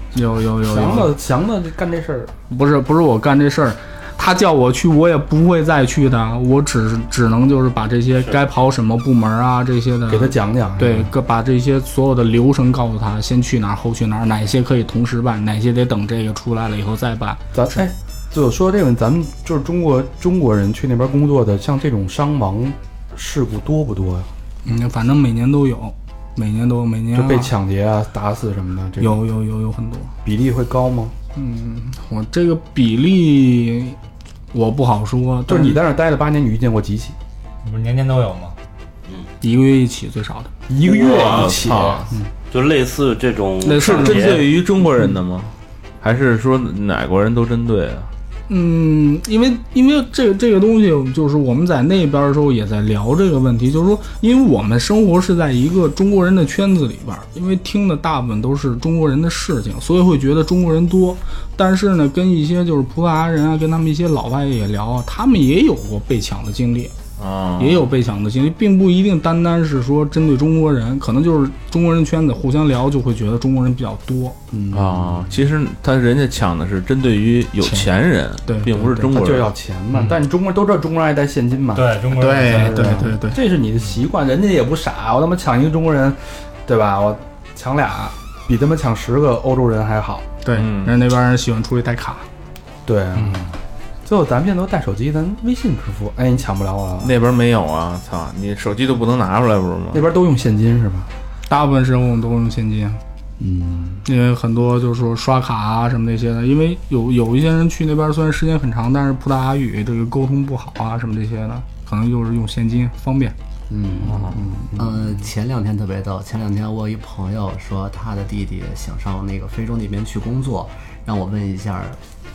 有有有祥有，子，祥子干这事儿，不是不是我干这事儿，他叫我去，我也不会再去的，我只只能就是把这些该跑什么部门啊这些的给他讲讲。对，各把这些所有的流程告诉他，先去哪儿，后去哪儿，哪些可以同时办，哪些得等这个出来了以后再办。咱哎，就说这个，咱们就是中国中国人去那边工作的，像这种伤亡事故多不多呀？嗯，反正每年都有，每年都，每年就被啊抢劫啊、打死什么的，这种有有有有很多。比例会高吗？嗯，我这个比例我不好说，就是你在那待了八年，你遇见过几起？不是年年都有吗？嗯一个月一起最少的，一个月一起，嗯就类似这种那是针对于中国人的吗？还是说哪国人都针对啊？嗯，因为因为这个这个东西，就是我们在那边的时候也在聊这个问题，就是说，因为我们生活是在一个中国人的圈子里边，因为听的大部分都是中国人的事情，所以会觉得中国人多。但是呢，跟一些就是葡萄牙人啊，跟他们一些老外也聊，他们也有过被抢的经历。啊，也有被抢的经历，并不一定单单是说针对中国人，可能就是中国人圈子互相聊，就会觉得中国人比较多。嗯啊，其实他人家抢的是针对于有钱人，对并不是中国人就。要钱嘛。但是中国人都知道中国人爱带现金嘛，对，中国人对对对对，这是你的习惯，人家也不傻，我他妈抢一个中国人，对吧？我抢俩，比他妈抢十个欧洲人还好。对，嗯人家那边人喜欢出去带卡，对啊，最后咱们现在都带手机，咱微信支付，哎，你抢不了我了。那边没有啊！操，你手机都不能拿出来，不是吗？那边都用现金是吧？大部分时候我们都用现金，嗯，因为很多就是说刷卡啊什么那些的，因为有有一些人去那边虽然时间很长，但是葡萄牙语这个沟通不好啊什么这些的，可能就是用现金方便。嗯呃，前两天特别逗，前两天我有一朋友说他的弟弟想上那个非洲那边去工作，让我问一下。